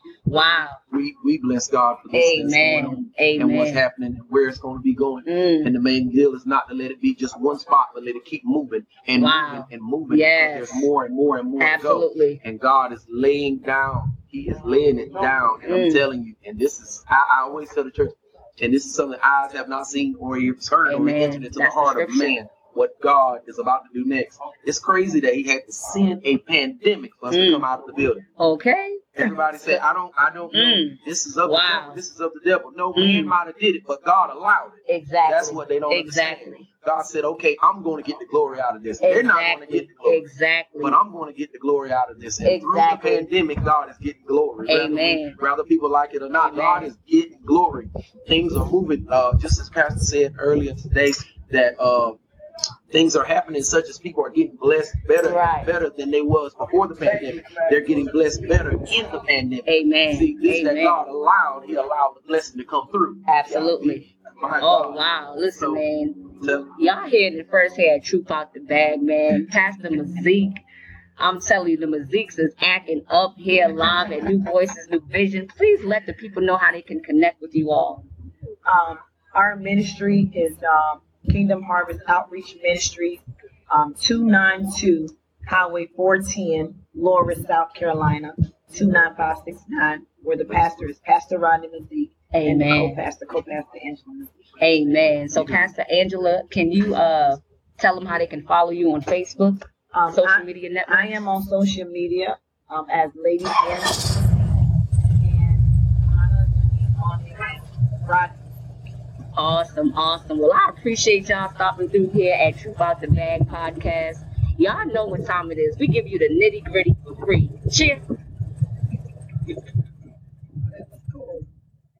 Wow. We we bless God for this that's going on Amen. and what's Amen. happening and where it's going to be going. Mm, And the main deal is not to let it be just one spot, but let it keep moving and Wow. moving and moving. Yes. because There's more and more and more to absolutely. go. And God is laying down. He is laying it down. And I'm Mm. telling you, and this is, I, I always tell the church, and this is something eyes have not seen or ears heard or Amen. entered into That's the the heart of scripture. man. What God is about to do next. It's crazy that he had to send a pandemic for us Mm. to come out of the building. Okay. Everybody said, I don't, I don't know. Mm. This is of Wow. the devil. This is of the devil. No, Mm. man might have did it, but God allowed it. Exactly. That's what they don't Exactly. understand. God said, okay, I'm going to get the glory out of this. They're not going to Exactly. get the glory, Exactly. but I'm going to get the glory out of this. And Exactly. through the pandemic, God is getting glory. whether we- Amen. Whether people like it or not, Amen. God is getting glory. Things are moving. Uh, just as Pastor said earlier today, that uh, things are happening such as people are getting blessed better, Right. better than they was before the pandemic. They're getting blessed better in the pandemic. Amen. See, this that Amen. God allowed, He allowed the blessing to come through. Absolutely. My Oh God. wow. Listen, So- man. So, Y'all heard it first here at Troop Out the Bag, man. Pastor Mazik. I'm telling you, the Maziks is acting up here live at New Voices, New Vision. Please let the people know how they can connect with you all. Um, our ministry is um, Kingdom Harvest Outreach Ministry, um, 292 Highway 410, Laura, South Carolina, 29569, where the pastor is Pastor Rodney McGee and Amen. co-pastor, co-pastor Angela. Mazzee. Amen. So, Pastor Angela, can you uh tell them how they can follow you on Facebook, Um, social I- media network? I am on social media um, as Lady Anna and Anna Denise on there. Rod- Awesome, awesome. Well, I appreciate y'all stopping through here at Troop Out the Bag podcast. Y'all know what time it is. We give you the nitty gritty for free. Cheers.